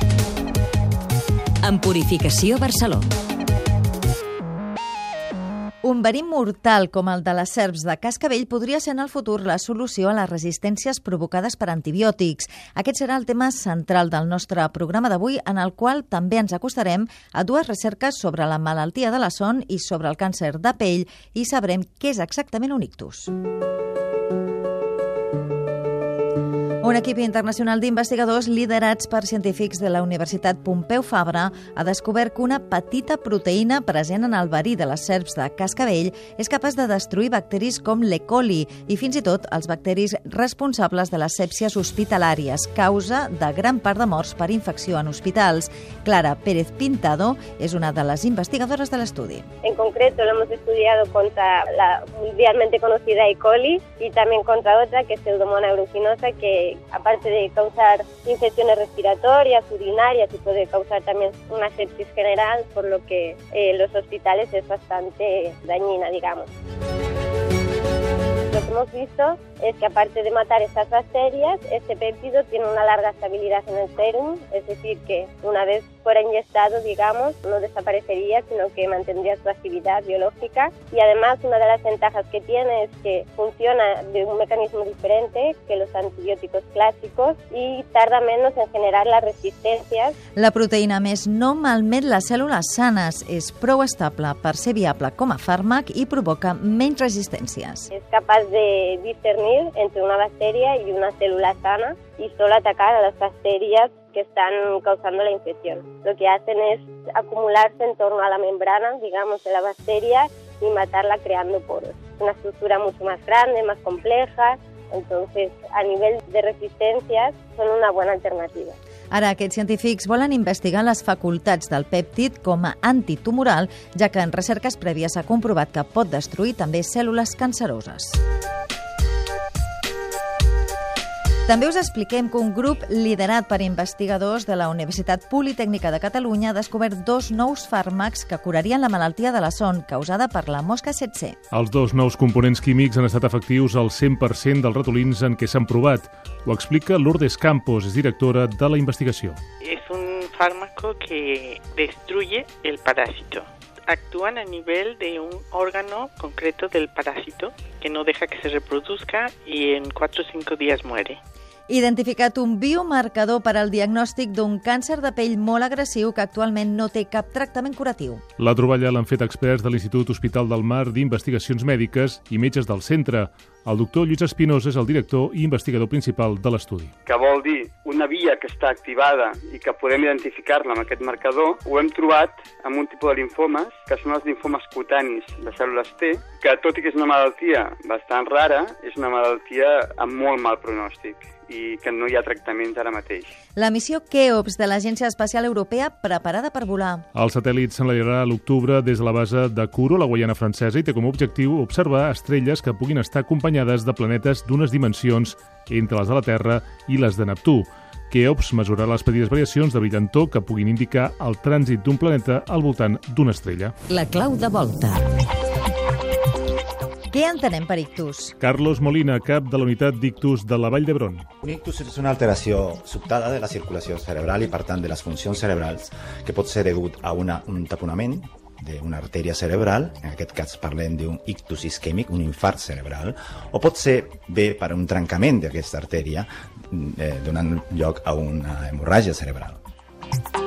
En Purificació Barceló. Un verí mortal com el de les serps de cascavell podria ser en el futur la solució a les resistències provocades per antibiòtics. Aquest serà el tema central del nostre programa d'avui, en el qual també ens acostarem a dues recerques sobre la malaltia de la son i sobre el càncer de pell i sabrem què és exactament un ictus. Un equip internacional d'investigadors liderats per científics de la Universitat Pompeu Fabra ha descobert que una petita proteïna present en el verí de les serps de cascavell és capaç de destruir bacteris com l'E. coli i fins i tot els bacteris responsables de les sèpcies hospitalàries, causa de gran part de morts per infecció en hospitals. Clara Pérez Pintado és una de les investigadores de l'estudi. En concreto lo hemos estudiado contra la mundialmente conocida E. coli y también contra otra que es Pseudomonas aeruginosa que aparte de causar infecciones respiratorias, urinarias y puede causar también una sepsis general, por lo que eh, los hospitales es bastante dañina, digamos. Lo que hemos visto es que aparte de matar estas bacterias, este péptido tiene una larga estabilidad en el serum, es decir, que una vez fuera inyectado, digamos, no desaparecería, sino que mantendría su actividad biológica. Y además, una de las ventajas que tiene es que funciona de un mecanismo diferente que los antibióticos clásicos y tarda menos en generar las resistencias. La proteïna més no malmet les cèl·lules sanes, és prou estable per ser viable com a fàrmac i provoca menys resistències. Es capaz de discernir entre una bacteria y una célula sana y solo atacar a las bacterias que están causando la infección. Lo que hacen es acumularse en torno a la membrana, digamos, de la bacteria y matarla creando poros. Una estructura mucho más grande, más compleja, entonces a nivel de resistencias son una buena alternativa. Ara, aquests científics volen investigar les facultats del pèptid com a antitumoral, ja que en recerques prèvies s'ha comprovat que pot destruir també cèl·lules canceroses. També us expliquem que un grup liderat per investigadors de la Universitat Politècnica de Catalunya ha descobert dos nous fàrmacs que curarien la malaltia de la son causada per la mosca 7C. Els dos nous components químics han estat efectius al 100% dels ratolins en què s'han provat. Ho explica Lourdes Campos, és directora de la investigació. Es un fármaco que destruye el parásito. Actúan a nivel de un órgano concreto del parásito que no deja que se reproduzca y en 4 o 5 días muere. Identificat un biomarcador per al diagnòstic d'un càncer de pell molt agressiu que actualment no té cap tractament curatiu. La troballa l'han fet experts de l'Institut Hospital del Mar d'Investigacions Mèdiques i metges del centre. El doctor Lluís Espinosa és el director i investigador principal de l'estudi. Que vol dir una via que està activada i que podem identificar-la amb aquest marcador, ho hem trobat amb un tipus de linfomes, que són els linfomes cutanis de cèl·lules T, que tot i que és una malaltia bastant rara, és una malaltia amb molt mal pronòstic i que no hi ha tractaments ara mateix. La missió KEOPS de l'Agència Espacial Europea preparada per volar. El satèl·lit s'enlairarà a l'octubre des de la base de Kourou, la Guaiana francesa, i té com a objectiu observar estrelles que puguin estar acompanyades de planetes d'unes dimensions entre les de la Terra i les de Neptú. KEOPS mesurarà les petites variacions de brillantor que puguin indicar el trànsit d'un planeta al voltant d'una estrella. La clau de volta. Què entenem per ictus? Carlos Molina, cap de la unitat d'ictus de la Vall d'Hebron. Un ictus és una alteració sobtada de la circulació cerebral i, per tant, de les funcions cerebrals, que pot ser degut a una, un taponament d'una artèria cerebral, en aquest cas parlem d'un ictus isquèmic, un infart cerebral, o pot ser bé per un trencament d'aquesta artèria, eh, donant lloc a una hemorràgia cerebral.